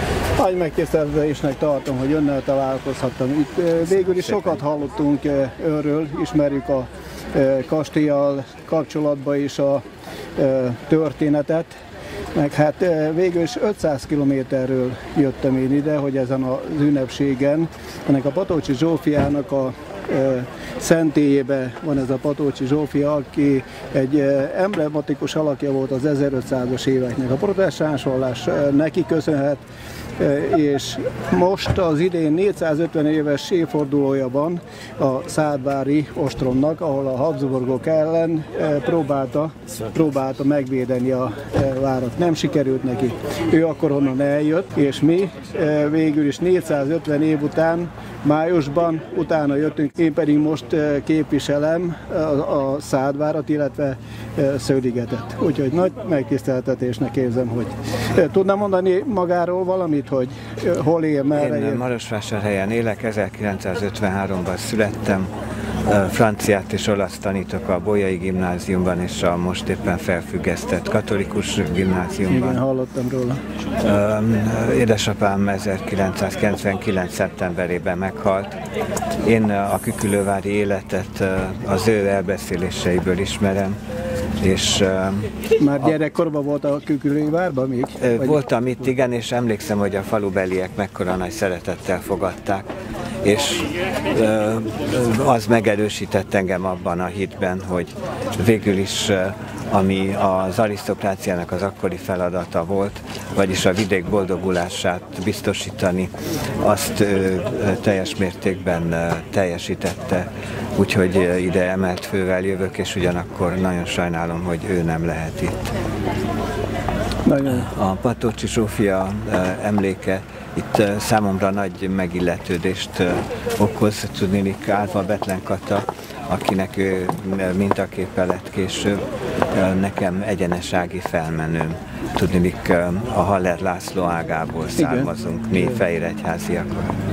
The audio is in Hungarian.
Nagy megtiszteltetésnek tartom, hogy önnel találkozhattam. Itt. Végül is sokat hallottunk őről, ismerjük a kastélyal kapcsolatban is a történetet, meg hát végül is 500 kilométerről jöttem én ide, hogy ezen az ünnepségen, ennek a Patócsi Zsófiának a szentélyébe van ez a Patócsi Zsófia, aki egy emblematikus alakja volt az 1500-as éveknek. A protestáns vallás neki köszönhet, és most az idén 450 éves évfordulója van a Szádvári ostromnak, ahol a Habsburgok ellen próbálta, próbálta megvédeni a várat. Nem sikerült neki. Ő akkor onnan eljött, és mi végül is 450 év után májusban utána jöttünk, én pedig most képviselem a Szádvárat, illetve Szőligetet. Úgyhogy nagy megtiszteltetésnek érzem, hogy tudnám mondani magáról valamit, hogy hol él, merre Én Marosvásárhelyen élek, 1953-ban születtem, franciát és olasz tanítok a Bolyai gimnáziumban és a most éppen felfüggesztett katolikus gimnáziumban. Igen, hallottam róla. Édesapám 1999. szeptemberében meghalt. Én a kükülővári életet az ő elbeszéléseiből ismerem és... Már gyerekkorban volt a Kükülővárban még? Vagy? Voltam itt, igen, és emlékszem, hogy a falubeliek mekkora nagy szeretettel fogadták, és az megerősített engem abban a hitben, hogy végül is ami az arisztokráciának az akkori feladata volt, vagyis a vidék boldogulását biztosítani, azt ő teljes mértékben teljesítette, úgyhogy ide emelt fővel jövök, és ugyanakkor nagyon sajnálom, hogy ő nem lehet itt. Nagyon. A Patócsi Zsófia emléke itt számomra nagy megilletődést okoz, tudni, Árva Betlen Kata, akinek ő mintaképe lett később, nekem egyenesági felmenőm. Tudni, a Haller László ágából származunk, mi fejregyháziak.